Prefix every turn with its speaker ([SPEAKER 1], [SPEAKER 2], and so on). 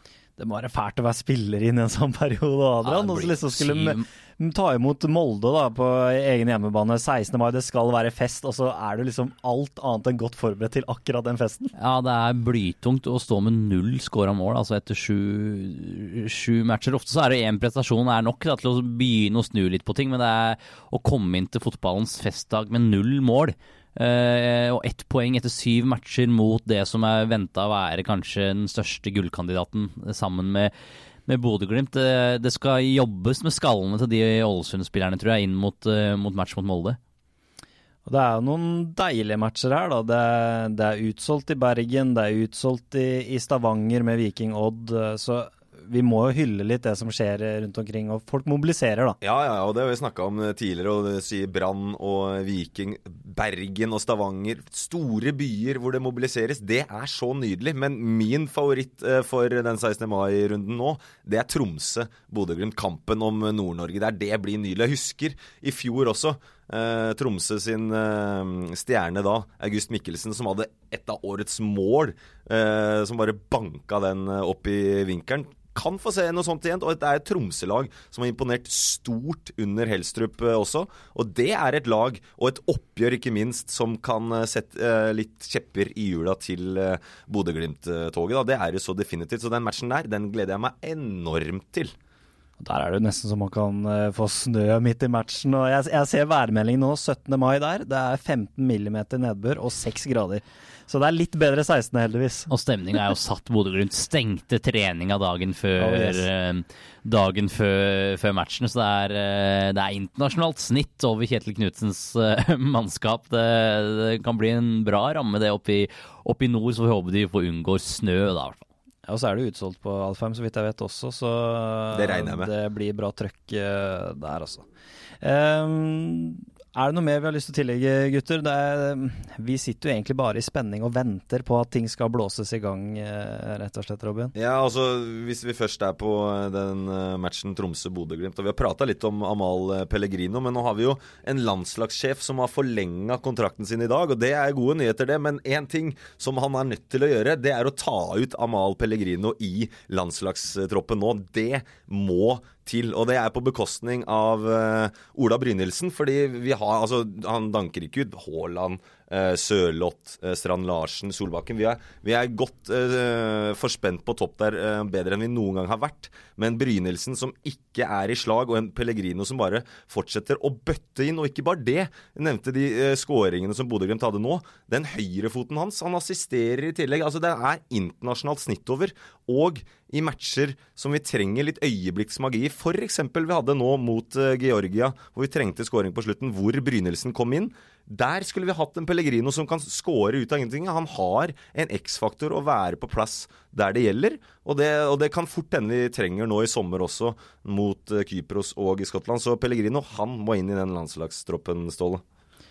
[SPEAKER 1] Det må være fælt å være spiller inn i en sånn periode, Adrian. Ja, og så liksom skulle ta imot Molde da, på egen hjemmebane 16. mai. Det skal være fest, og så er du liksom alt annet enn godt forberedt til akkurat den festen.
[SPEAKER 2] Ja, det er blytungt å stå med null scora mål altså etter sju, sju, matcher. Ofte så er det én prestasjon er nok da, til å begynne å snu litt på ting, men det er å komme inn til fotballens festdag med null mål. Uh, og ett poeng etter syv matcher mot det som er venta å være kanskje den største gullkandidaten, sammen med, med Bodø-Glimt. Det, det, skal jobbes med skallene til de Ålesund-spillerne, tror jeg, inn mot, mot, match mot Molde.
[SPEAKER 1] Og Det er jo noen deilige matcher her. da. Det, det er utsolgt i Bergen, det er utsolgt i, i Stavanger med Viking Odd. Eh, så vi må jo hylle litt det som skjer rundt omkring, og folk mobiliserer, da.
[SPEAKER 3] Ja, ja, og det har vi snakka om tidligere, og det sier Brann og Viking, Bergen og Stavanger. Store byer hvor det mobiliseres. Det er så nydelig. Men min favoritt eh, for den 16. mai-runden nå, det er Tromsø-Bodø-Glimt. Kampen om Nord-Norge der. Det blir nydelig. Jeg husker i fjor også. Eh, Tromsø sin eh, stjerne da, August Mikkelsen, som hadde et av årets mål. Eh, som bare banka den eh, opp i vinkelen kan få se noe sånt igjen. Og det er et Tromsø-lag som har imponert stort under Helstrup eh, også. Og det er et lag, og et oppgjør ikke minst, som kan eh, sette litt kjepper i hjula til Bodø-Glimt-toget. Det er det så definitivt. Så den matchen der, den gleder jeg meg enormt til.
[SPEAKER 1] Der er det nesten så man kan uh, få snø midt i matchen. og Jeg, jeg ser værmeldingen nå, 17. mai der. Det er 15 millimeter nedbør og 6 grader. Så det er litt bedre 16., heldigvis.
[SPEAKER 2] Og stemninga er jo satt. Bodø-Glimt stengte treninga dagen før, oh, yes. Eh, dagen før, før, matchen. Så det er, eh, det er, internasjonalt snitt over Kjetil Knutsens mannskap. Det, det, kan bli en bra ramme, det oppe i, oppe i nord, så vi håper de får unngå snø, da, i hvert fall.
[SPEAKER 1] Ja, og så er det utsolgt på Alfheim, så vidt jeg vet også, så
[SPEAKER 3] det, regner jeg med.
[SPEAKER 1] det blir bra trøkk der, altså. Um, er det noe mer vi har lyst til å tillegge, gutter? Er, vi sitter jo egentlig bare i spenning og venter på at ting skal blåses i gang, eh, rett og slett, Robin.
[SPEAKER 3] Ja, altså hvis vi først er på eh, den eh, matchen Tromsø-Bodø-Glimt, og vi har prata litt om Amal Pellegrino, men nå har vi jo en landslagssjef som har forlenga kontrakten sin i dag, og det er gode nyheter, det. Men én ting som han er nødt til å gjøre, det er å ta ut Amal Pellegrino i landslagstroppen nå. Det må til. Og det er på bekostning av uh, Ola Brynildsen. Fordi vi har Altså, han danker ikke ut Haaland, Sørloth, uh, Strand Larsen, Solbakken. Vi er, vi er godt uh, forspent på topp der, bedre enn vi noen gang har vært. Men Brynildsen som ikke er i slag, og en Pellegrino som bare fortsetter å bøtte inn. Og ikke bare det. Jeg nevnte de uh, skåringene som Bodø-Glimt hadde nå. Den høyrefoten hans, han assisterer i tillegg. Altså, det er internasjonalt snitt over. Og i matcher som vi trenger litt øyeblikksmagi i. F.eks. vi hadde nå mot uh, Georgia, hvor vi trengte skåring på slutten, hvor Brynildsen kom inn. Der skulle vi hatt en Pellegrino som kan skåre ut av ingenting. Han har en X-faktor å være på plass der det gjelder. Og det, og det kan fort hende vi trenger nå i sommer også, mot uh, Kypros og i Skottland. Så Pellegrino han må inn i den landslagstroppen, Ståle.